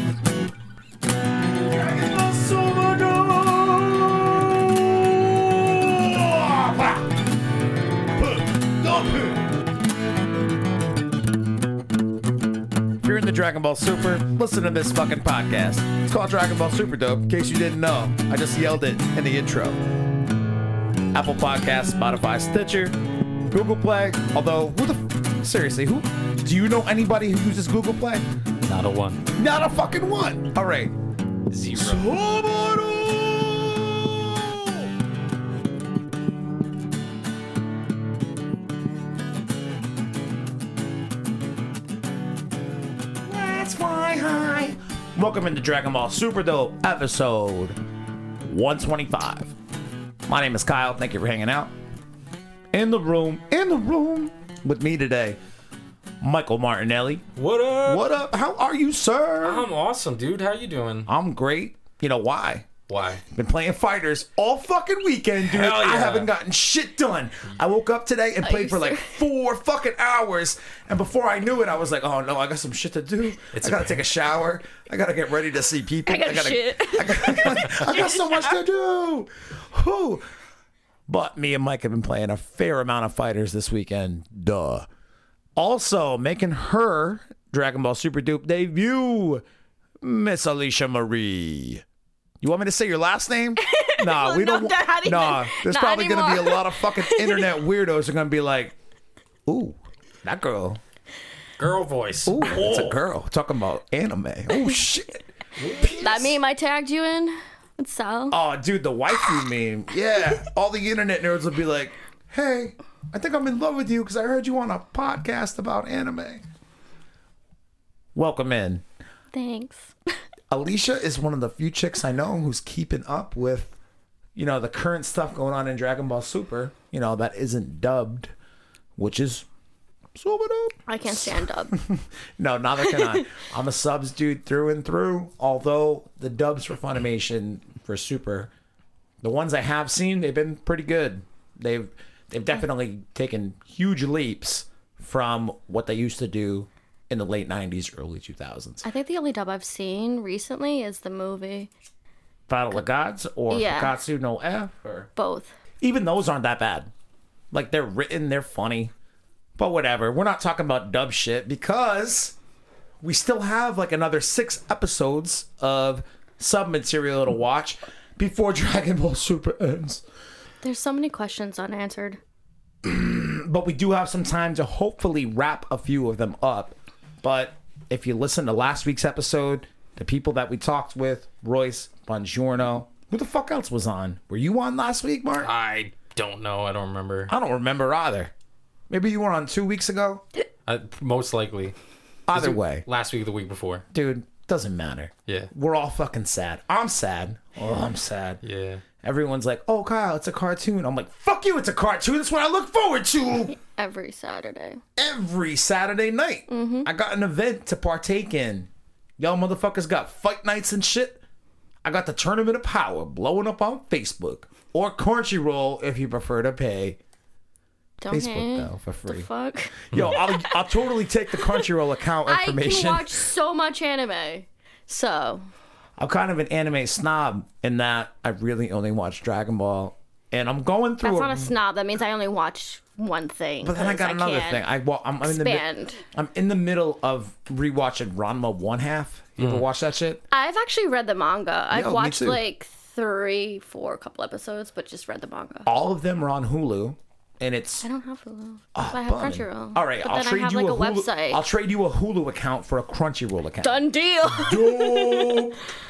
If you're into Dragon Ball Super, listen to this fucking podcast. It's called Dragon Ball Super Dope, in case you didn't know. I just yelled it in the intro. Apple Podcasts, Spotify, Stitcher, Google Play. Although, who the f- seriously, who do you know anybody who uses Google Play? Not a one. Not a fucking one. All right. Zero. Let's fly high. Welcome into Dragon Ball Super Dope episode 125. My name is Kyle. Thank you for hanging out. In the room, in the room with me today, Michael Martinelli. What up? What up? How are you, sir? I'm awesome, dude. How you doing? I'm great. You know why? Why? Been playing fighters all fucking weekend, dude. Hell I yeah. haven't gotten shit done. I woke up today and played for like four fucking hours, and before I knew it, I was like, "Oh no, I got some shit to do. I gotta take a shower. I gotta get ready to see people. I got gotta shit. I got, I got so much to do. Whew. But me and Mike have been playing a fair amount of fighters this weekend. Duh. Also, making her Dragon Ball Super Dupe debut, Miss Alicia Marie. You want me to say your last name? Nah, we No, don't. not even- nah, there's not probably going to be a anymore. lot of fucking internet weirdos are going to be like, "Ooh, that girl. Girl voice. Ooh, it's Oh. a girl talking about anime. Oh shit. That meme I tagged you in with Sal. Oh, dude, the waifu meme. Yeah, all the internet nerds will be like, "Hey, I think I'm in love with you because I heard you on a podcast about anime." Welcome in. Thanks. Alicia is one of the few chicks I know who's keeping up with, you know, the current stuff going on in Dragon Ball Super. You know that isn't dubbed, which is super dope. I can't stand up. No, neither can I. I'm a subs dude through and through. Although the dubs for Funimation for Super, the ones I have seen, they've been pretty good. They've they've definitely taken huge leaps from what they used to do in the late '90s, early 2000s. I think the only dub I've seen recently is the movie. Battle of Gods or Yeah. Katsu no F or Both. even those aren't that bad. Like they're written, they're funny, but whatever. We're not talking about dub shit because we still have like another six episodes of sub material to watch before Dragon Ball Super ends. There's so many questions unanswered. But we do have some time to hopefully wrap a few of them up. But if you listen to last week's episode, the people that we talked with, Royce, Bongiorno, who the fuck else was on? Were you on last week, Mark? I don't know. I don't remember. I don't remember either. Maybe you were on two weeks ago. I, most likely Either way, last week or the week before. dude, doesn't matter. Yeah. We're all fucking sad. I'm sad. Oh, I'm sad. Yeah. Everyone's like, "Oh, Kyle, it's a cartoon." I'm like, "Fuck you, it's a cartoon. That's what I look forward to Every Saturday. every Saturday night. Mm-hmm. I got an event to partake in. Y'all motherfuckers got fight nights and shit. I got the Tournament of Power blowing up on Facebook or Crunchyroll if you prefer to pay. Don't Facebook, hate. though, for free. The fuck? Yo, I'll, I'll totally take the Crunchyroll account I can information. watch so much anime. So, I'm kind of an anime snob in that I really only watch Dragon Ball, and I'm going through. that's a- not a snob. That means I only watch one thing. but then I 'cause got another can't thing. I well, I'm, I'm in the mi- Expand. I'm in the middle of rewatching Ranma One Half. You ever watch that shit? I've actually read the manga. I've Yo, me watched too. like three, four couple episodes, but just read the manga. All of them are on Hulu, and it's I don't have Hulu. but I have fun. Crunchyroll. Ah, All right, but I'll then trade I have you like a, a, Hulu, website. I'll trade you a Hulu account for a Crunchyroll account. Done deal. Dope.